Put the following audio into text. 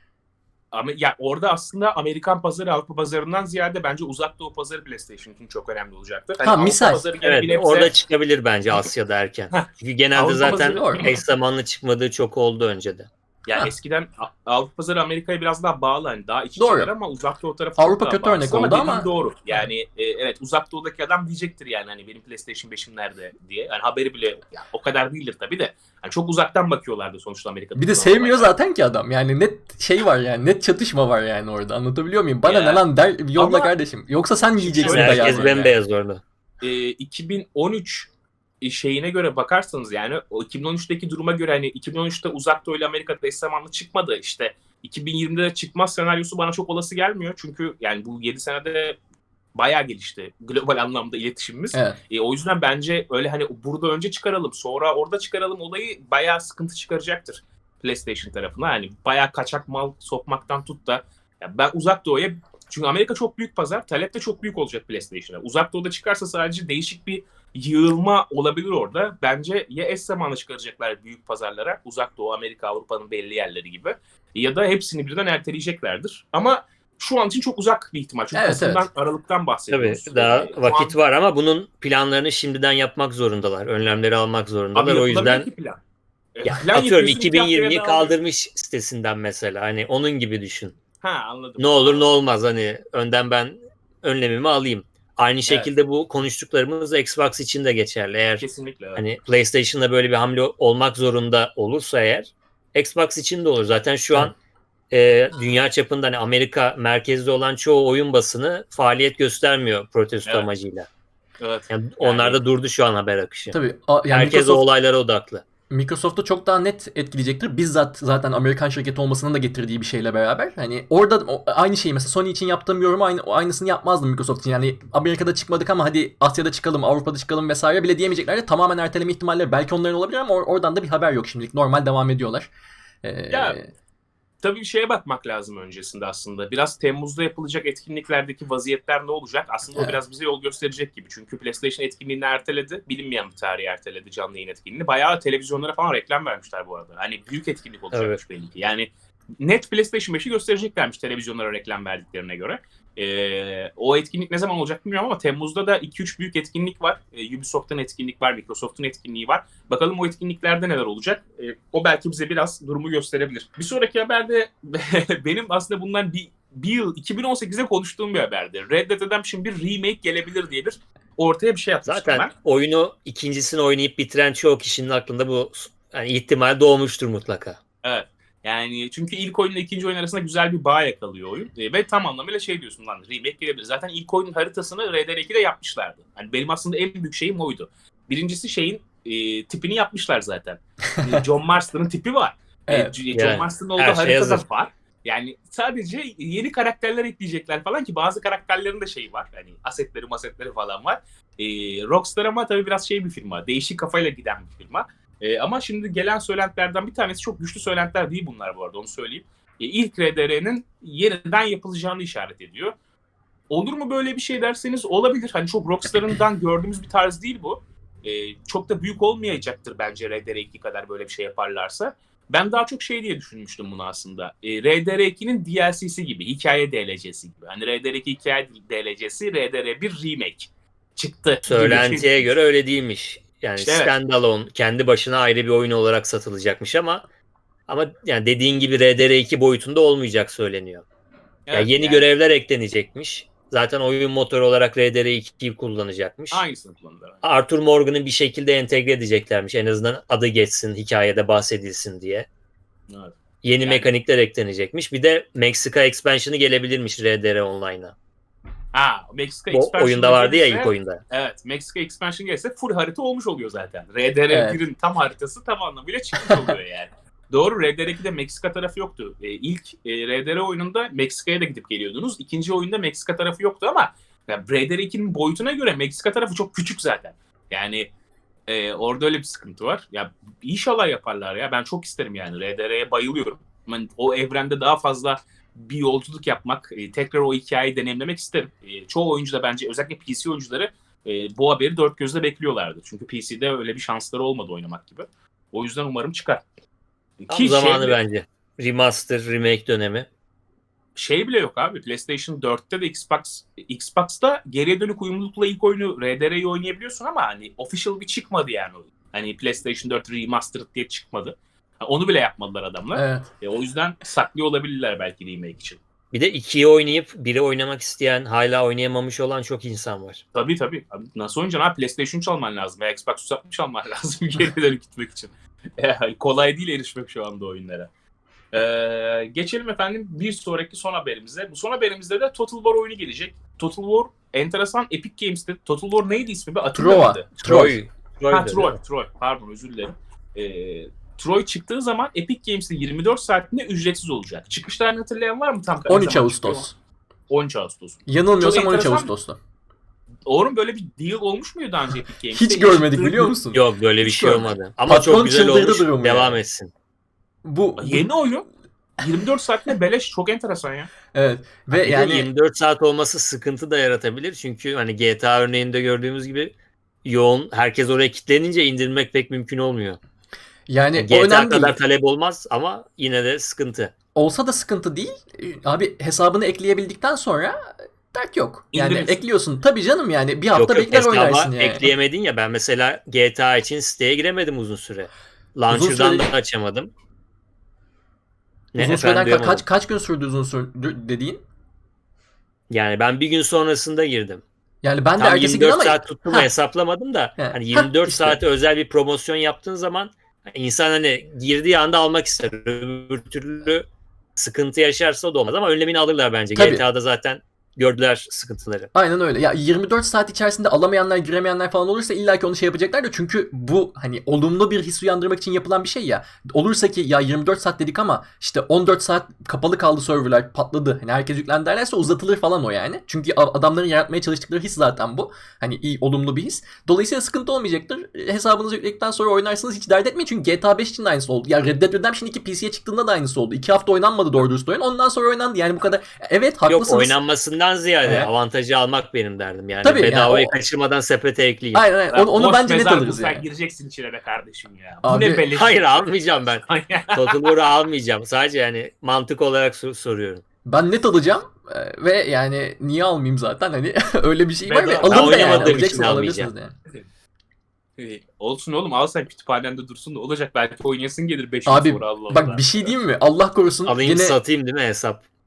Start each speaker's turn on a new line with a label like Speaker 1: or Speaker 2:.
Speaker 1: ama ya orada aslında Amerikan pazarı Avrupa pazarından ziyade bence uzak doğu pazarı PlayStation için çok önemli olacaktır. Hani
Speaker 2: Ha,
Speaker 1: Avrupa
Speaker 2: misal.
Speaker 1: pazarı gene
Speaker 3: Evet
Speaker 1: nebze-
Speaker 3: orada çıkabilir bence Asya'da erken. Çünkü genelde
Speaker 1: Avrupa
Speaker 3: zaten eş zamanlı çıkmadığı çok oldu önceden.
Speaker 1: Yani
Speaker 2: Ha.
Speaker 1: eskiden Avrupa pazarı Amerika'ya biraz daha bağlı hani daha iç
Speaker 2: Doğru.
Speaker 1: ama uzak doğu tarafı
Speaker 2: Avrupa kötü örnek oldu
Speaker 1: dediğin
Speaker 2: ama-
Speaker 1: doğru. Yani e, evet uzak doğudaki adam diyecektir yani hani benim PlayStation 5'im nerede diye. Yani haberi bile ya, o kadar değildir tabii de. Yani çok uzaktan bakıyorlardı sonuçta Amerika'da.
Speaker 2: Bir de sevmiyor
Speaker 1: olaylar.
Speaker 2: zaten ki adam. Yani net şey var yani. Net çatışma var yani orada. Anlatabiliyor muyum? Bana
Speaker 1: Ya.
Speaker 2: ne lan der yolla
Speaker 1: Ama-
Speaker 2: kardeşim. Yoksa sen yiyeceksin dayağı
Speaker 3: Herkes
Speaker 2: var yani.
Speaker 3: bembeyaz orada.
Speaker 1: e, 2013 şeyine göre bakarsanız yani o 2013'teki duruma göre hani 2013'te uzak doğu ile Amerika'da eş zamanlı çıkmadı işte 2020'de de çıkmaz senaryosu bana çok olası gelmiyor çünkü yani bu 7 senede bayağı gelişti global anlamda iletişimimiz.
Speaker 2: Evet.
Speaker 1: E, o yüzden bence öyle hani burada önce çıkaralım sonra orada çıkaralım olayı bayağı sıkıntı çıkaracaktır PlayStation tarafına. Yani bayağı kaçak mal sokmaktan tut da ya ben uzak doğuya çünkü Amerika çok büyük pazar. Talep de çok büyük olacak PlayStation'a. Uzak doğuda çıkarsa sadece değişik bir yığılma olabilir orada. Bence ya eş zamanlı çıkaracaklar büyük pazarlara, uzak doğu, Amerika, Avrupa'nın belli yerleri gibi. Ya da hepsini birden erteleyeceklerdir. Ama şu an için çok uzak bir ihtimal. Çünkü
Speaker 2: Evet,
Speaker 1: Kasım'dan,
Speaker 2: evet.
Speaker 1: Aralık'tan
Speaker 3: Tabii
Speaker 1: bahsediyoruz.
Speaker 3: daha
Speaker 1: Ee,
Speaker 3: vakit
Speaker 1: an-
Speaker 3: var ama bunun planlarını şimdiden yapmak zorundalar. Önlemleri almak
Speaker 1: Abi
Speaker 3: zorundalar. O
Speaker 1: yapılabilir
Speaker 3: yüzden
Speaker 1: plan.
Speaker 3: Ya
Speaker 1: plan
Speaker 3: atıyorum
Speaker 1: yapıyorsun, iki haftaya
Speaker 3: 2020'yi
Speaker 1: daha-
Speaker 3: kaldırmış sitesinden mesela. Hani onun gibi düşün.
Speaker 1: Ha anladım.
Speaker 3: Ne olur ne olmaz hani önden ben önlemimi alayım. Aynı şekilde bu konuştuklarımız Xbox için de geçerli. Eğer
Speaker 1: Kesinlikle. evet.
Speaker 3: hani PlayStation'da böyle bir hamle olmak zorunda olursa eğer Xbox için de olur. Zaten şu an e, dünya çapında hani Amerika merkezli olan çoğu oyun basını faaliyet göstermiyor protesto
Speaker 1: Evet.
Speaker 3: amacıyla.
Speaker 1: Evet.
Speaker 3: Yani onlar da durdu şu an haber akışı.
Speaker 2: Tabii. a- Yani
Speaker 3: Herkes
Speaker 2: Microsoft,
Speaker 3: o olaylara odaklı.
Speaker 2: Microsoft'u çok daha net etkileyecektir. Bizzat zaten Amerikan şirketi olmasının da getirdiği bir şeyle beraber. Hani orada aynı şeyi mesela Sony için yaptığım yorumu aynı, aynısını yapmazdım Microsoft için. Yani Amerika'da çıkmadık ama hadi Asya'da çıkalım, Avrupa'da çıkalım vesaire bile diyemeyecekler. Tamamen erteleme ihtimalleri belki onların olabilir ama or- oradan da bir haber yok şimdilik. Normal devam ediyorlar. Ee,
Speaker 1: Ya, Tabii bir şeye bakmak lazım öncesinde aslında. Biraz Temmuz'da yapılacak etkinliklerdeki vaziyetler ne olacak? Aslında o
Speaker 2: Evet.
Speaker 1: biraz bize yol gösterecek gibi. Çünkü PlayStation etkinliğini erteledi. Bilinmeyen bir tarihi erteledi canlı yayın etkinliğini. Bayağı televizyonlara falan reklam vermişler bu arada. Hani büyük etkinlik olacakmış belli ki. Yani net PlayStation 5'i göstereceklermiş televizyonlara reklam verdiklerine göre. Ee, o etkinlik ne zaman olacak bilmiyorum ama Temmuz'da da 2-3 büyük etkinlik var. Ee, Ubisoft'un etkinlik var, Microsoft'un etkinliği var. Bakalım o etkinliklerde neler olacak? Ee, o belki bize biraz durumu gösterebilir. Bir sonraki haberde benim aslında bundan bir, bir yıl 2018'de konuştuğum bir haberdi. Red Dead Redemption bir remake gelebilir diye bir ortaya bir şey atmıştım
Speaker 3: Zaten
Speaker 1: ben.
Speaker 3: oyunu ikincisini oynayıp bitiren çoğu kişinin aklında bu yani ihtimal doğmuştur mutlaka.
Speaker 1: Evet. Yani çünkü ilk oyunla ikinci oyun arasında güzel bir bağ yakalıyor oyun. E, ve tam anlamıyla şey diyorsun lan remake gelebilir. Zaten ilk oyunun haritasını RDR2'de yapmışlardı. Hani benim aslında en büyük şeyim oydu. Birincisi şeyin e, tipini yapmışlar zaten. E, John Marston'ın tipi var. E,
Speaker 2: Evet.
Speaker 1: J- John
Speaker 3: Yani,
Speaker 1: Marston'ın olduğu
Speaker 3: her şey hazır.
Speaker 1: var. Yani sadece yeni karakterler ekleyecekler falan ki bazı karakterlerin de şeyi var. Hani asetleri masetleri falan var. E, Rockstar ama tabii biraz şey bir firma. Değişik kafayla giden bir firma. E, ama şimdi gelen söylentilerden bir tanesi çok güçlü söylentiler değil bunlar bu arada onu söyleyeyim. E, ilk RDR'nin yeniden yapılacağını işaret ediyor. Olur mu böyle bir şey derseniz olabilir. Hani çok Rockstar'ından gördüğümüz bir tarz değil bu. E, çok da büyük olmayacaktır bence RDR2 kadar böyle bir şey yaparlarsa. Ben daha çok şey diye düşünmüştüm bunu aslında. E, RDR2'nin DLC'si gibi, hikaye DLC'si gibi. Hani RDR2 hikaye DLC'si, RDR1 remake çıktı. şey
Speaker 3: Söylentiye göre öyle değilmiş. Yani
Speaker 1: İşte evet.
Speaker 3: standalone kendi başına ayrı bir oyun olarak satılacakmış ama ama yani dediğin gibi RDR2 boyutunda olmayacak söyleniyor.
Speaker 1: Evet,
Speaker 3: yeni
Speaker 1: yani
Speaker 3: görevler eklenecekmiş. Zaten oyun motoru olarak RDR2'yi kullanacakmış.
Speaker 1: Aynısını kullanırlar.
Speaker 3: Arthur Morgan'ı bir şekilde entegre edeceklermiş. En azından adı geçsin, hikayede bahsedilsin diye.
Speaker 1: Evet.
Speaker 3: Yeni
Speaker 1: Yani-
Speaker 3: mekanikler eklenecekmiş. Bir de Meksika expansion'ı gelebilirmiş RDR Online'a.
Speaker 1: Ha, Meksika
Speaker 3: Bu
Speaker 1: Expansion
Speaker 3: oyunda vardı ya ilk oyunda.
Speaker 1: Evet, Meksika Expansion gelirse full harita olmuş oluyor zaten. RDR1'in tam haritası tam anlamıyla çıkmış oluyor yani. Doğru RDR2'de Meksika tarafı yoktu. E, ilk e, RDR oyununda Meksika'ya da gidip geliyordunuz. İkinci oyunda Meksika tarafı yoktu ama ya, RDR2'nin boyutuna göre Meksika tarafı çok küçük zaten. Yani e, orada öyle bir sıkıntı var. Ya inşallah yaparlar ya. Ben çok isterim yani. RDR'ye bayılıyorum. Ben o evrende daha fazla bir yolculuk yapmak, e, tekrar o hikayeyi deneyimlemek isterim. E, çoğu oyuncu da bence özellikle PC oyuncuları e, bu haberi dört gözle bekliyorlardı. Çünkü PC'de öyle bir şansları olmadı oynamak gibi. O yüzden umarım çıkar.
Speaker 3: Tam
Speaker 1: Ki
Speaker 3: zamanı
Speaker 1: şey,
Speaker 3: bence. Remaster, remake dönemi.
Speaker 1: şey bile yok abi. PlayStation 4'te de Xbox Xbox'ta geriye dönük uyumlulukla ilk oyunu RDR'yi oynayabiliyorsun ama hani official bir çıkmadı yani oyun. Hani PlayStation 4 Remastered diye çıkmadı. Onu bile yapmadılar adamlar.
Speaker 2: Evet.
Speaker 1: E, o yüzden saklıyor olabilirler belki remake için.
Speaker 3: Bir de ikiyi oynayıp biri oynamak isteyen, hala oynayamamış olan çok insan var.
Speaker 1: Tabii tabii. Abi, nasıl oynayacaksın abi? PlayStation çalman lazım veya Xbox 360 alman lazım geri dönüp gitmek için. Yani kolay değil erişmek şu anda oyunlara. Ee, geçelim efendim bir sonraki son haberimize. Bu son haberimizde de Total War oyunu gelecek. Total War enteresan Epic Games'te. Total War neydi ismi be? Atilla
Speaker 2: Trova. Troy.
Speaker 3: Troy.
Speaker 1: Ha. Troy. Troy. Pardon özür dilerim. Ee, Troy çıktığı zaman Epic Games'te 24 saatinde ücretsiz olacak. Çıkış tarihini hatırlayan var mı tam? ne
Speaker 2: 13
Speaker 1: zaman çıkıyor?
Speaker 2: Ağustos.
Speaker 1: 13 Ağustos.
Speaker 2: Yanılmıyorsam
Speaker 1: Çok
Speaker 2: 13
Speaker 1: enteresan.
Speaker 2: Ağustos'ta.
Speaker 1: Oğlum böyle bir deal olmuş muydu daha önce Epic Games'te?
Speaker 2: Hiç görmedik biliyor musun?
Speaker 3: Yok böyle bir
Speaker 1: Hiç
Speaker 3: şey
Speaker 1: görmedim.
Speaker 3: olmadı. Ama
Speaker 2: Patron
Speaker 3: çok güzel olmuş.
Speaker 2: durumu
Speaker 3: Devam
Speaker 2: yani.
Speaker 3: etsin.
Speaker 2: Bu
Speaker 1: Yeni oyun. 24 saatte beleş çok enteresan ya.
Speaker 2: evet ve
Speaker 3: de
Speaker 2: yani
Speaker 3: 24 saat olması sıkıntı da yaratabilir. Çünkü hani GTA örneğinde gördüğümüz gibi yoğun. Herkes oraya kilitlenince indirmek pek mümkün olmuyor.
Speaker 2: Yani
Speaker 3: GTA
Speaker 2: önemli değil.
Speaker 3: kadar talep olmaz ama yine de sıkıntı.
Speaker 2: Olsa da sıkıntı değil. Abi hesabını ekleyebildikten sonra dert yok. Yani
Speaker 1: İndirirsin.
Speaker 2: ekliyorsun. Tabii canım yani bir hafta
Speaker 3: Yok yok
Speaker 2: bekler
Speaker 3: hesaba
Speaker 2: oynarsın yani.
Speaker 3: ekleyemedin ya ben mesela GTA için siteye giremedim uzun süre. Launcher'dan
Speaker 2: süre-
Speaker 3: da açamadım. Ne
Speaker 2: uzun süreden ka- kaç kaç gün sürdü uzun sürdü dediğin?
Speaker 3: Yani ben bir gün sonrasında girdim.
Speaker 2: Yani ben de
Speaker 3: Tam
Speaker 2: ertesi gün
Speaker 3: 24
Speaker 2: ama
Speaker 3: saat tuttu mu
Speaker 2: Ha.
Speaker 3: hesaplamadım da
Speaker 2: He.
Speaker 3: hani
Speaker 2: Ha,
Speaker 3: 24
Speaker 2: işte.
Speaker 3: saate özel bir promosyon yaptığın zaman insan hani girdiği anda almak ister. Öbür türlü sıkıntı yaşarsa da olmaz ama önlemini alırlar bence.
Speaker 2: Tabii.
Speaker 3: GTA'da zaten gördüler sıkıntıları.
Speaker 2: Aynen öyle. Ya 24 saat içerisinde alamayanlar, giremeyenler falan olursa illaki onu şey yapacaklar da çünkü bu hani olumlu bir his uyandırmak için yapılan bir şey ya. Olursa ki ya 24 saat dedik ama işte 14 saat kapalı kaldı serverlar patladı. Hani herkes yüklendi derlerse uzatılır falan o yani. Çünkü adamların yaratmaya çalıştıkları his zaten bu. Hani iyi olumlu bir his. Dolayısıyla sıkıntı olmayacaktır. Hesabınızı yükledikten sonra oynarsınız hiç dert etmeyin. Çünkü GTA 5 için de aynısı oldu. Ya Red Dead Redemption 2 PC'ye çıktığında da aynısı oldu. 2 hafta oynanmadı doğru dürüst oyun. Ondan sonra oynandı. Yani bu kadar. Evet haklısınız.
Speaker 3: Yok oynanmasından ziyade
Speaker 2: Evet.
Speaker 3: avantajı almak benim derdim. Yani
Speaker 2: Tabii, yani
Speaker 3: bedavayı
Speaker 2: o-
Speaker 3: kaçırmadan sepete ekleyeyim.
Speaker 2: Aynen aynen. Onu, onu bence net alırız yani.
Speaker 1: gireceksin içine be kardeşim ya. Bu
Speaker 2: Abi-
Speaker 1: ne beleş.
Speaker 3: Hayır almayacağım ben. Total War'u almayacağım. Sadece yani mantık olarak sor- soruyorum.
Speaker 2: Ben net alacağım Ee, ve yani niye almayayım zaten hani öyle bir şey var ve alın da yani alacaksın alabilirsiniz
Speaker 3: almayacağım.
Speaker 2: yani.
Speaker 1: Ee, Olsun oğlum al sen kütüphanende dursun da olacak belki oynayasın gelir 5
Speaker 2: Abi,
Speaker 1: sonra Allah Allah.
Speaker 2: Bak bir şey diyeyim mi? Allah korusun
Speaker 3: Alayım
Speaker 2: yine
Speaker 3: satayım değil mi hesap?